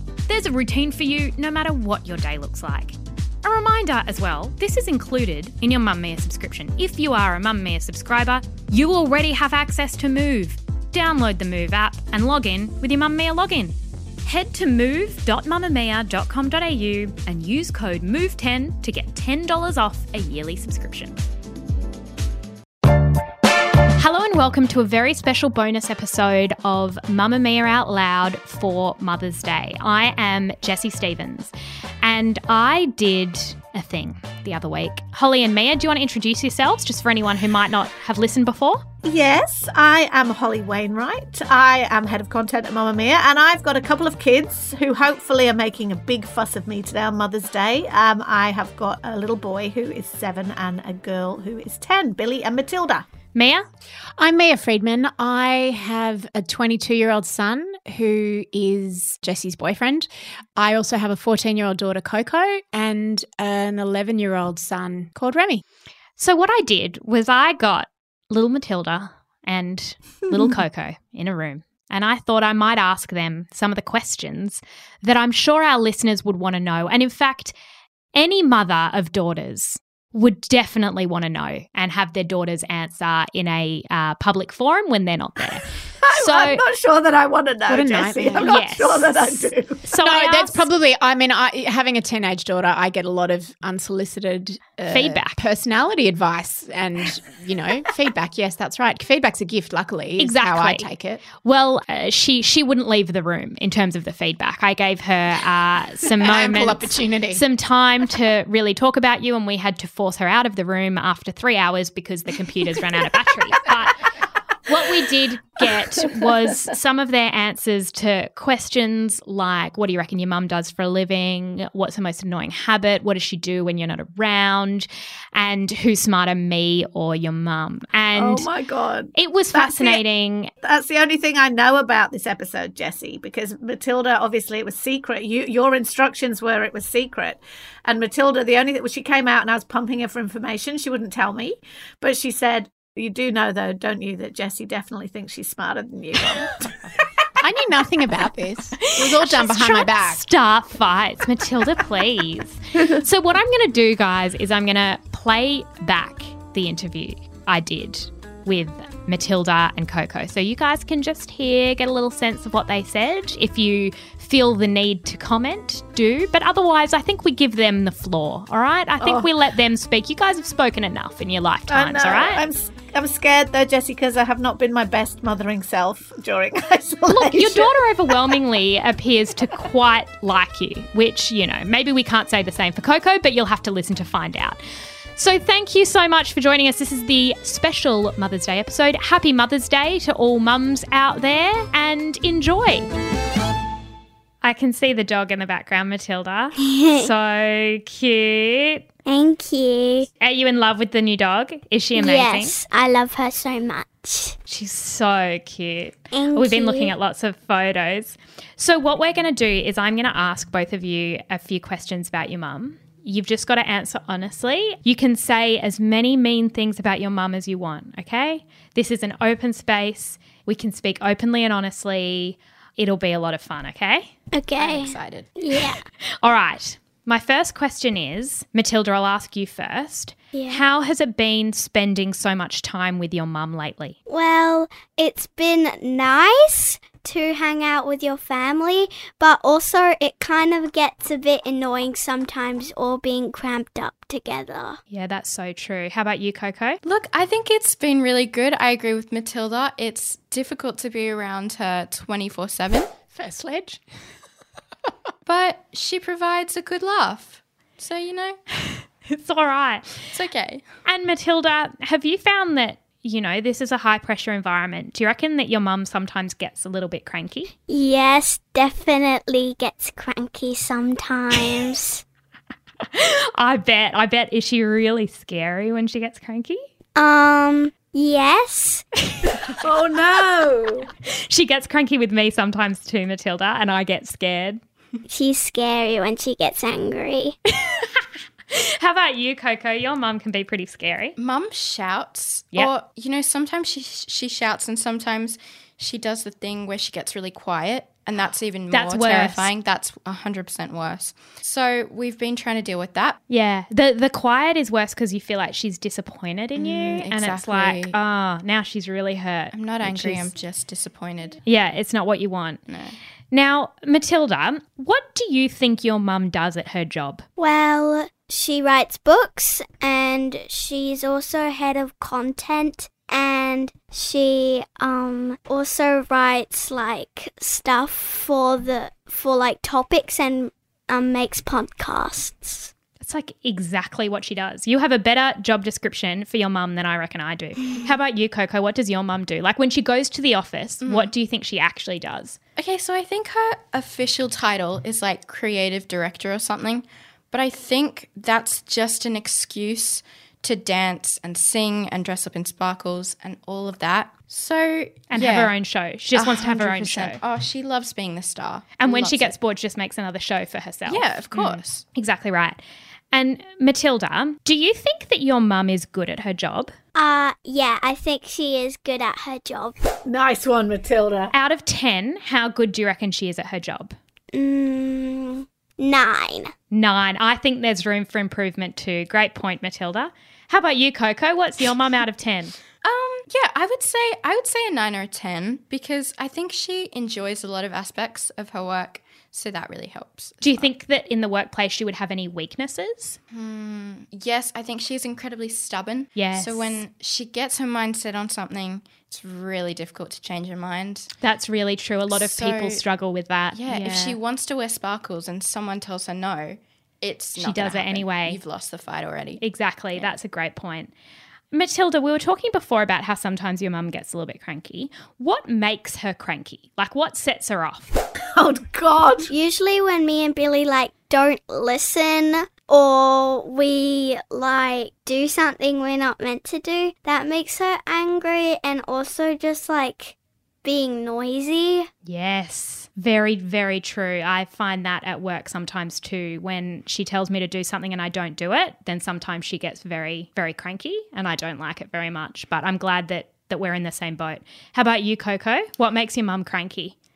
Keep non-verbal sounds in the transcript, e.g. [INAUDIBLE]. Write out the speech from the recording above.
There's a routine for you no matter what your day looks like. A reminder as well, this is included in your Mamamia subscription. If you are a Mamamia subscriber, you already have access to Move. Download the Move app and log in with your Mamamia login. Head to move.mamamia.com.au and use code MOVE10 to get $10 off a yearly subscription. Hello and welcome to a very special bonus episode of Mamamia Out Loud for Mother's Day. I am Jessie Stephens and I did a thing the other week. Holly and Mia, do you want to introduce yourselves just for anyone who might not have listened before? Yes, I am Holly Wainwright. I am head of content at Mamamia, and I've got a couple of kids who hopefully are making a big fuss of me today on Mother's Day. Um, I have got a little boy who is seven and a girl who is 10, Billy and Matilda. Mia? I'm Mia Freedman. I have a 22 year old son who is Jessie's boyfriend. I also have a 14 year old daughter, Coco, and an 11 year old son called Remy. So, what I did was I got little Matilda and little [LAUGHS] Coco in a room. And I thought I might ask them some of the questions that I'm sure our listeners would want to know. And in fact, any mother of daughters would definitely want to know and have their daughters answer in a uh, public forum when they're not there. [LAUGHS] [LAUGHS] So, I'm not sure that I want to know, What a Jessie. I'm not Yes. sure that I do. So no, I that's asked- probably. I mean, I, having a teenage daughter, I get a lot of unsolicited uh, Feedback. personality advice, and you know, [LAUGHS] feedback. Yes, that's right. Feedback's a gift. Luckily, is how I take it. Well, uh, she she wouldn't leave the room in terms of the feedback. I gave her uh, [LAUGHS] some moments, opportunity. some time to really talk about you, and we had to force her out of the room after three hours because the computers ran out of battery. But what we did get [LAUGHS] was some of their answers to questions like, "What do you reckon your mum does for a living? What's her most annoying habit? What does she do when you're not around? And who's smarter, me or your mum?" And oh my God. it was That's fascinating. That's the only thing I know about this episode, Jessie, because Matilda, obviously, it was secret. You, your instructions were it was secret. And Matilda, the only well, she came out and I was pumping her for information. She wouldn't tell me, but she said, "You do know, though, don't you, that Jessie definitely thinks she's smarter than you." [LAUGHS] I knew nothing about this. It was all done She's behind my back. Start fights, Matilda, please. [LAUGHS] so what I'm going to do, guys, is I'm going to play back the interview I did with Matilda and Coco, so you guys can just hear, get a little sense of what they said. If you feel the need to comment, do. But otherwise, I think we give them the floor. All right. I think Oh. we let them speak. You guys have spoken enough in your lifetimes. All right. I'm, s- I'm scared, though, Jessie, because I have not been my best mothering self during [LAUGHS] isolation. Look, your daughter overwhelmingly [LAUGHS] appears to quite like you, which, you know, maybe we can't say the same for Coco, but you'll have to listen to find out. So, thank you so much for joining us. This is the special Mother's Day episode. Happy Mother's Day to all mums out there and enjoy. I can see the dog in the background, Matilda. [LAUGHS] so cute. Thank you. Are you in love with the new dog? Is she amazing? Yes, I love her so much. She's so cute. Thank We've been you. looking at lots of photos. So, what we're going to do is, I'm going to ask both of you a few questions about your mum. You've just got to answer honestly. You can say as many mean things about your mum as you want, okay? This is an open space. We can speak openly and honestly. It'll be a lot of fun, okay? Okay. Excited. Yeah. [LAUGHS] All right. My first question is Matilda, I'll ask you first. Yeah. How has it been spending so much time with your mum lately? Well, it's been nice to hang out with your family, but also it kind of gets a bit annoying sometimes all being cramped up together. Yeah, that's so true. How about you, Coco? Look, I think it's been really good. I agree with Matilda. It's difficult to be around her 24 7, First sledge. [LAUGHS] but she provides a good laugh. So, you know, [LAUGHS] It's all right. it's okay. And Matilda, have you found that, you know, this is a high pressure environment? Do you reckon that your mum sometimes gets a little bit cranky? Yes, definitely gets cranky sometimes. [LAUGHS] I bet. I bet. Is she really scary when she gets cranky? um, Yes. [LAUGHS] Oh no. [LAUGHS] She gets cranky with me sometimes too, Matilda, and I get scared. She's scary when she gets angry. [LAUGHS] How about you, Coco? Your mum can be pretty scary. Mum shouts, Yep. or you know, sometimes she she shouts, and sometimes she does the thing where she gets really quiet, and that's even more That's terrifying. That's hundred percent worse. So we've been trying to deal with that. Yeah, the the quiet is worse because you feel like she's disappointed in mm, you, and it's like, exactly. oh, now she's really hurt. I'm not angry. I'm just disappointed. yeah, it's not what you want. No. Now, Matilda, what do you think your mum does at her job? Well, she writes books and she's also head of content and she um also writes like stuff for the for like topics and um makes podcasts. It's like exactly what she does. You have a better job description for your mum than I reckon I do. [LAUGHS] How about you, Coco? What does your mum do? Like when she goes to the office, mm. what do you think she actually does? Okay, so I think her official title is like creative director or something, but I think that's just an excuse to dance and sing and dress up in sparkles and all of that. So And yeah, have her own show. She just wants to have her own show. Oh, she loves being the star. And when she gets it. bored, she just makes another show for herself. yeah, of mm. course. Exactly right. And Matilda, do you think that your mum is good at her job? Uh yeah, I think she is good at her job. Nice one, Matilda. Out of 10, how good do you reckon she is at her job? Mm, 9. Nine. I think there's room for improvement too. Great point, Matilda. How about you, Coco? What's your mum out of 10? Um, yeah, I would say I would say a nine or a ten because I think she enjoys a lot of aspects of her work, so that really helps. Do you think that in the workplace she would have any weaknesses? Hmm, yes, I think she's incredibly stubborn. Yes. So when she gets her mind set on something, it's really difficult to change her mind. That's really true. A lot of people struggle with that. Yeah, if she wants to wear sparkles and someone tells her no, it's She does it happen. anyway. You've lost the fight already. Exactly. That's a great point. Matilda, we were talking before about how sometimes your mum gets a little bit cranky. What makes her cranky? Like, what sets her off? Oh God. Usually when me and Billy like don't listen or we like do something we're not meant to do, that makes her angry and also just like being noisy. Yes, very, very true. I find that at work sometimes too. When she tells me to do something and I don't do it, then sometimes she gets very, very cranky and I don't like it very much. But I'm glad that, that we're in the same boat. How about you, Coco? What makes your mum cranky?